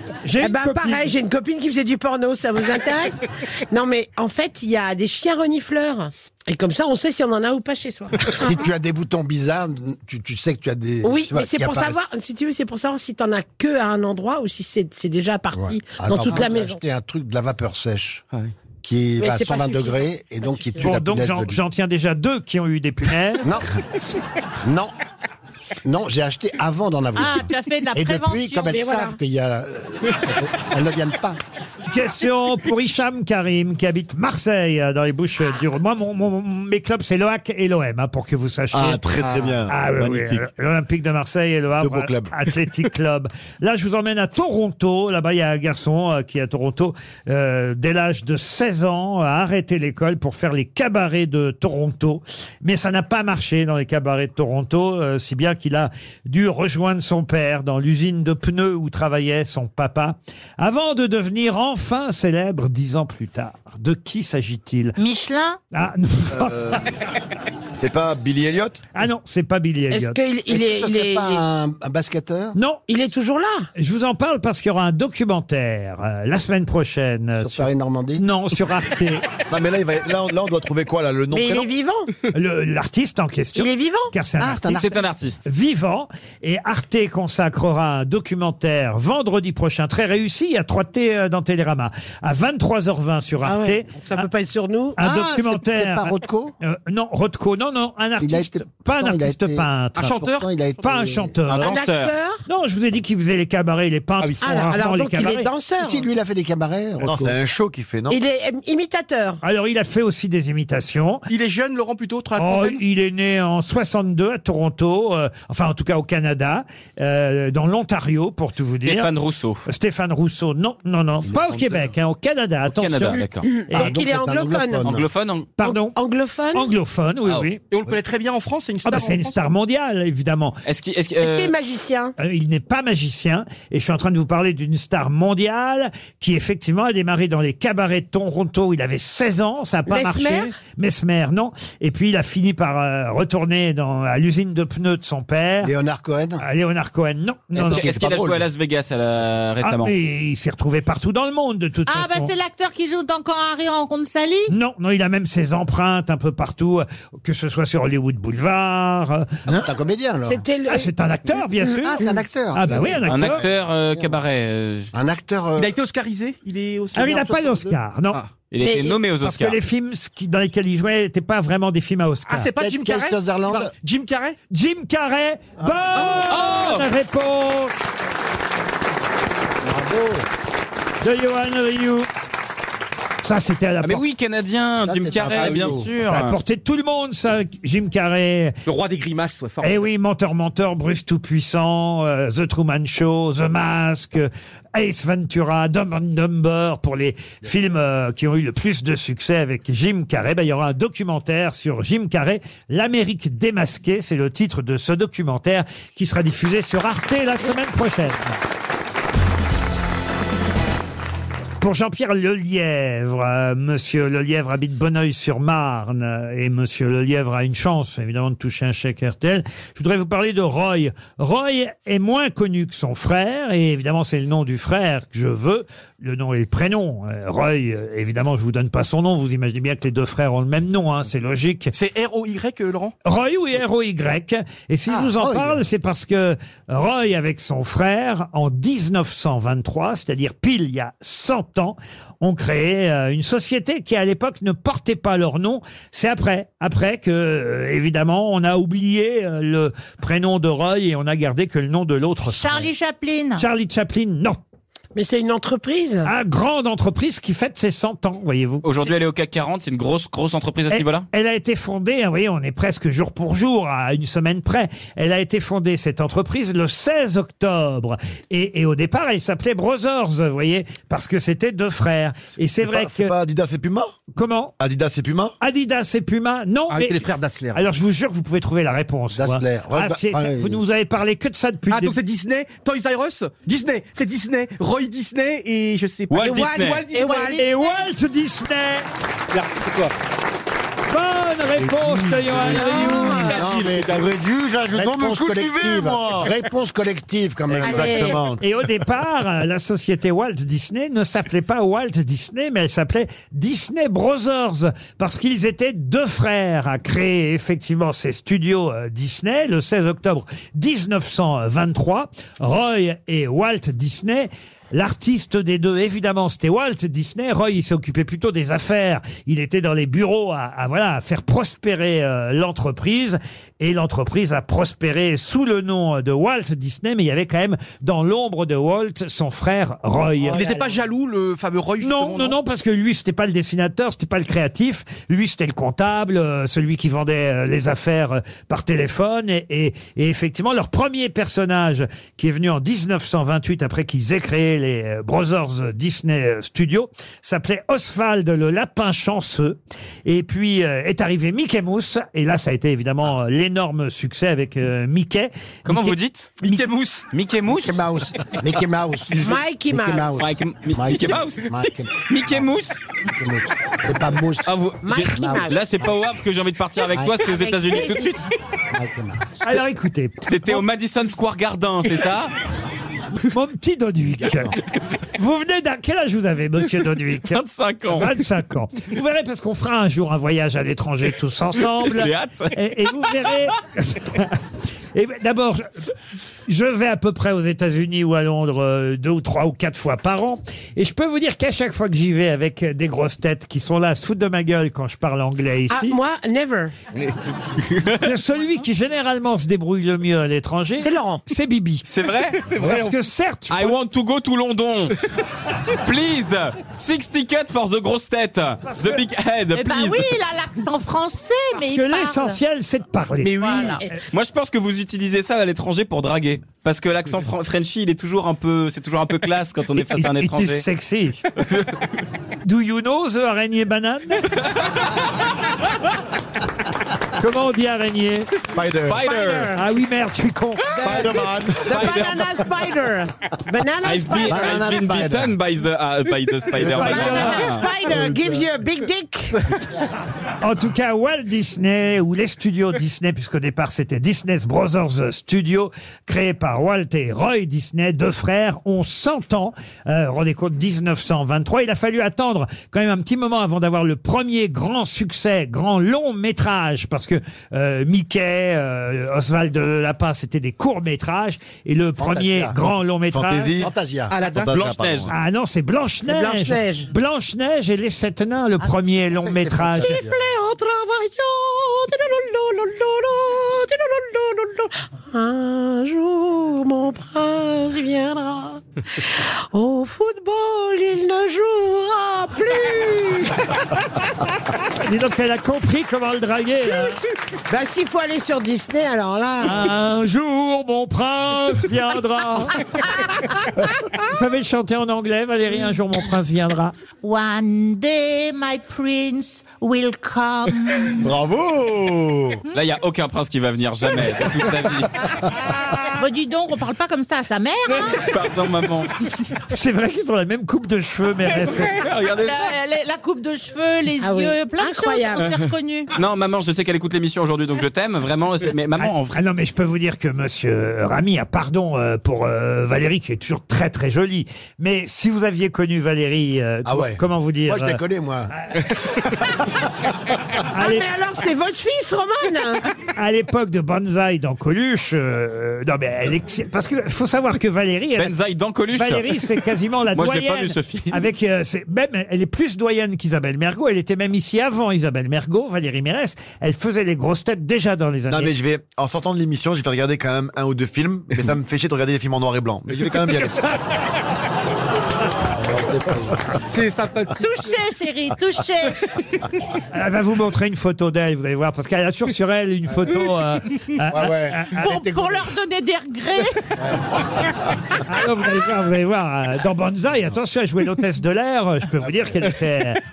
J'ai Eh une ben copine. pareil, j'ai une copine qui faisait du porno, ça vous intéresse Non mais en fait, il y a des chiens renifleurs. Et comme ça, on sait si on en a ou pas chez soi. si tu as des boutons bizarres, tu, tu sais que tu as des. Oui, tu vois, mais c'est qui pour apparaissent. savoir, si tu veux, c'est pour savoir si t'en as que à un endroit ou si c'est c'est déjà parti Ouais. dans Ah, Alors, toute moi, la j'ai maison. acheté un truc de la vapeur sèche qui Mais va à c'est pas 120 suffisant. degrés et donc qui tue Bon, la donc punaise j'en- de lit. j'en tiens déjà deux qui ont eu des punaises. Non, non, non, j'ai acheté avant d'en avoir. Ah, tu as fait de la et prévention. depuis, comme elles mais voilà. savent qu'il y a, euh, elles ne viennent pas. Question pour Hicham Karim qui habite Marseille euh, dans les Bouches du Rhône. Moi, mon, mon- mes clubs, c'est l'OAC et l'OM, hein, pour que vous sachiez. Ah très très bien. Ah oui, oui, Magnifique. euh, l'Olympique de Marseille et le Havre, beaux clubs. euh, Athletic Club. Là, je vous emmène à Toronto. Là-bas, il y a un garçon euh, qui, à Toronto, euh, dès l'âge de 16 ans, a arrêté l'école pour faire les cabarets de Toronto. Mais ça n'a pas marché dans les cabarets de Toronto, euh, si bien qu'il a dû rejoindre son père dans l'usine de pneus où travaillait son papa, avant de devenir enfin célèbre dix ans plus tard. De qui s'agit-il Michelin ah, non, Euh, C'est pas Billy Elliot ah non, c'est pas Billy Est-ce Elliot. qu'il il est, Est-ce que ce il serait est, pas un, un basketteur Non, il est toujours là Je vous en parle parce qu'il y aura un documentaire euh, la semaine prochaine. euh, sur sur... Paris Normandie Non, sur Arte. Non mais là, il va- là, on- là, on doit trouver quoi là le nom Mais il prénom est vivant Le- L'artiste en question. Il est vivant Car c'est un Ah, artiste c'est un C'est un artiste. vivant. Et Arte consacrera un documentaire vendredi prochain, très réussi, à 3T euh, dans Télérama. À 23h20 sur Arte. Ah ouais, donc ça peut pas être sur nous. Un Ah, c'est- C'est documentaire. pas Rothko Euh, non, Rothko, non, non, un Il a artiste. été- Pas un pourtant, il a artiste été- peintre. Enfin, chanteur pourtant, il a été- Pas un chanteur. Un Un danseur. acteur Non, je vous ai dit qu'il faisait les cabarets, les peintres font Ah, alors, rarement alors les donc il cabarets. est danseur. Si, lui, il a fait des cabarets. Non, Rothko. c'est un show qu'il fait, non Il est euh, imitateur. Alors, il a fait aussi des imitations. Il est jeune, Laurent, plutôt, entre la Oh, trentaine il est né en 62 à Toronto, euh, enfin en tout cas au Canada, euh, dans l'Ontario pour tout vous dire. Stéphane Rousseau. Stéphane Rousseau, non, non, non, pas au Québec, hein, au Canada, Au attention. Canada, d'accord. Donc, donc il est c'est un anglophone. anglophone. Anglophone. ang- Pardon, Anglophone anglophone, oui, Ah, oui. Et on le connaît très bien en France, c'est une Ah star. bah c'est en une France. hein. star mondiale, évidemment. Est-ce qu'il. Est Est-ce qu'il est magicien Euh, Il n'est pas magicien et je suis en train de vous parler d'une star mondiale qui effectivement a démarré dans les cabarets de Toronto. Il avait 16 ans, ça n'a pas Mesmer marché. Mesmer, non. Et puis il a fini par euh, retourner dans, à l'usine de pneus de son père. Léonard Cohen. Ah, Léonard Cohen, non. non, non. est-ce qu'il a joué à Las Vegas à la- Ah, récemment mais il s'est retrouvé partout dans le monde, de toute Ah, bah façon. c'est l'acteur qui joue dans Quand Harry rencontre Sally non, non, il a même ses empreintes un peu partout, euh, que ce soit sur Hollywood Boulevard. euh. Ah, c'est un comédien, alors. C'était le. Ah, c'est un acteur, bien sûr. Ah, c'est un un acteur. Ah bah oui, un acteur. Un acteur euh, cabaret. euh, Un acteur. Il a été oscarisé Il est aussi. Ah, il n'a pas d'Oscar, non. Il a été Mais- nommé aux Parce Oscars. que les films qui- dans lesquels il jouait n'étaient pas vraiment des films à Oscar. Ah, c'est pas Jim Carrey Pardon, Jim Carrey Jim Carrey Bonne Oh réponse de Johan Ryu. Ça, c'était à la Ah, mais portée- oui, canadien, Jim Carrey, bien sûr. À la portée de tout le monde, ça, Jim Carrey. Le roi des grimaces, ouais, fort. Eh oui, Menteur Menteur, Bruce Tout-Puissant, euh, The Truman Show, The Mask, euh, Ace Ventura, Dumb and Dumber, pour les films euh, qui ont eu le plus de succès avec Jim Carrey. Ben, il y aura un documentaire sur Jim Carrey, L'Amérique démasquée, c'est le titre de ce documentaire qui sera diffusé sur Arte la semaine prochaine. Pour Jean-Pierre Lelièvre, euh, Monsieur Lelièvre habite Bonneuil-sur-Marne euh, et Monsieur Lelièvre a une chance évidemment de toucher un chèque RTL. Je voudrais vous parler de Roy. Roy est moins connu que son frère et évidemment c'est le nom du frère que je veux, le nom et le prénom. Euh, Roy, euh, évidemment je vous donne pas son nom, vous imaginez bien que les deux frères ont le même nom, hein, c'est logique. C'est R-O-Y, euh, Laurent Roy ou R-O-Y. Et Ah, si je vous en parle, c'est parce que Roy, avec son frère, en 1923, c'est-à-dire pile il y a 100 ans, ont créé euh, une société qui, à l'époque, ne portait pas leur nom. C'est après, après que, euh, évidemment, on a oublié euh, le prénom de Roy et on a gardé que le nom de l'autre. Charlie Chaplin. Charlie Chaplin, non. Mais c'est une entreprise Ah, grande entreprise qui fête ses 100 ans, voyez-vous. Aujourd'hui, elle est au CAC 40, c'est une grosse, grosse entreprise à ce Elle- niveau-là Elle a été fondée, hein, vous voyez, on est presque jour pour jour, à une semaine près. Elle a été fondée, cette entreprise, le 16 octobre. Et, et au départ, elle s'appelait Brothers, vous voyez, parce que c'était deux frères. Et c'est vrai pas- que... C'est pas Adidas et Puma Comment Adidas et Puma Adidas et Puma, non. Ah, mais- c'est les frères Dassler. Alors je vous jure que vous pouvez trouver la réponse. Dassler. quoi. bah, bah, Ah, c'est- Ah, ça- oui. vous nous avez parlé que de ça depuis Ah, le donc début. c'est Disney Toys R Us Disney, c'est Disney. Roy Disney et je sais pas. Walt et Disney. Walt Disney. Et Walt, et Walt Disney Merci pour toi. Bonne réponse de Johan Rioux Non, mais J'aurais dû, j'ajoute réponse collective. Réponse collective, quand même. Exactement. Et au départ, euh, la société Walt Disney ne s'appelait pas Walt Disney, mais elle s'appelait Disney Brothers, parce qu'ils étaient deux frères à créer effectivement ces studios euh, Disney le 16 octobre 1923, Roy et Walt Disney. L'artiste des deux, évidemment, c'était Walt Disney. Roy, il s'occupait plutôt des affaires. Il était dans les bureaux à, à, voilà, à faire prospérer euh, l'entreprise. Et l'entreprise a prospéré sous le nom de Walt Disney, mais il y avait quand même dans l'ombre de Walt son frère Roy. Il n'était pas jaloux, le fameux Roy Non, justement, non, non, parce que lui, c'était pas le dessinateur, c'était pas le créatif. Lui, c'était le comptable, euh, celui qui vendait euh, les affaires euh, par téléphone. Et, et- et effectivement, leur premier personnage, qui est venu en 1928 après qu'ils aient créé les euh, Brothers Disney euh, Studios, s'appelait Oswald le lapin chanceux. Et puis euh, est arrivé Mickey Mouse. Et là, ça a été évidemment euh, l'énorme succès avec euh, Mickey. Comment Mickey- vous dites Mickey Mouse. Mickey Mouse Mickey Mouse. Mickey Mouse. Mikey Mouse. Mike- Mi- Mickey Ah, Mouse Mickey Mickey Mouse Mickey Mouse. C'est pas Mouse. Ah, vous- Mikey j'ai- Mouse. Là, c'est pas au Havre que j'ai envie de partir avec toi, c'est aux Avec États-Unis tout de plaisir. suite. Mickey Mouse. Alors écoutez, T'étais au Madison Square Garden, c'est ça mon petit Doduc, vous venez d'un... Quel âge vous avez, monsieur Doduc 25 ans. 25 ans. Vous verrez parce qu'on fera un jour un voyage à l'étranger tous ensemble. J'ai hâte. Et, et vous verrez. Ah, Et d'abord, je- je vais à peu près aux États-Unis ou à Londres euh, deux ou trois ou quatre fois par an. Et je peux vous dire qu'à chaque fois que j'y vais avec des grosses têtes qui sont là, à se foutent de ma gueule quand je parle anglais Ah, ici, moi, never. que celui qui généralement se débrouille le mieux à l'étranger, C'est Laurent. c'est Bibi. C'est vrai Parce que certes, I want to go to London. Please, six tickets for the grosse tête. The big head, Eh ben please. oui, il a l'accent français, mais parce il que parle. l'essentiel, c'est de parler. Mais oui. Voilà. Moi, je pense que vous utilisez ça à l'étranger pour draguer. Parce que l'accent fran- Frenchy, il est toujours un peu, c'est toujours un peu classe quand on est face à un It- it is étranger. sexy. Do you know the araignée banane? Comment on dit araignée Spider. Spider, Ah oui, merde, je suis con. Spider-Man. The Spider. Euh. banana spider. Banana I've been, spider. I've been Spider. beaten by the, uh, by the Ah. spider. Banana spider gives you a big dick. En tout cas, Walt Disney, ou les studios Disney, puisqu'au départ c'était Disney's Brothers Studio, créé par Walt et Roy Disney, deux frères, ont 100 ans. Euh, rendez compte, 1923. Il a fallu attendre quand même un petit moment avant d'avoir le premier grand succès, grand long métrage, parce que euh, Mickey, euh, Oswald Lapin, c'était des courts-métrages. Et le premier Fantasia. grand long-métrage... Fantasy. Ah, Fantasia. Aladdin. Fantasia, Blanche-Neige. pardon. Ah non, c'est Blanche-Neige. Blanche-Neige. Blanche-Neige et les sept nains, Ah, le premier long-métrage. en travaillant. Oh, Un jour, mon prince viendra. Au football, il ne jouera plus. Dis donc, elle a compris comment le draguer. hein. Bah, s'il faut aller sur Disney, alors Ah, là. Un jour, mon prince viendra. Vous savez le chanter en anglais, Valérie, un jour mon prince viendra. One day, my prince will come. Bravo Là, il n'y a aucun prince qui va venir jamais de toute sa vie. Bon, Bah, dis donc, on parle pas comme ça à sa mère. hein. Pardon, maman. C'est vrai qu'ils ont la même coupe de cheveux, mais elles sont- la, la- la coupe de cheveux, les Ah oui. yeux, plein Incroyable. de choses, on s'est reconnus. Non, maman, je sais qu'elle écoute l'émission aujourd'hui, donc je t'aime vraiment. c'est- Mais maman, en vrai. Ah non, mais je peux vous dire que monsieur Rami, ah, pardon euh, pour euh, Valérie, qui est toujours très très jolie, mais si vous aviez connu Valérie, euh, Ah ouais. comment vous dire Moi, je euh, la connais, moi. Ah, mais alors, c'est votre fils, Roman à l'époque de Banzai dans Coluche, euh, non mais elle est... parce que faut savoir que Valérie, elle- Banzai dans Coluche Valérie c'est quasiment la Moi, je l'ai doyenne. pas vu, ce film. Avec euh, c'est- même elle est plus doyenne qu'Isabelle Mergot. Elle était même ici avant Isabelle Mergot, Valérie Mérès. Elle faisait les grosses têtes déjà dans les années. Non mais je vais, en sortant de l'émission, je vais regarder quand même un ou deux films, mais ça me fait chier de regarder des films en noir et blanc. Mais je vais quand même y aller. C'est sympathique. Touché, chérie, touché. Elle va vous montrer une photo d'elle, vous allez voir, parce qu'elle a toujours sur elle une photo. euh, Ah, euh, euh, pour, pour leur donner des regrets. Ah non, vous allez voir, vous allez voir. euh, Dans Banzai, attention, elle jouait l'hôtesse de l'air. euh, Je peux vous dire qu'elle était.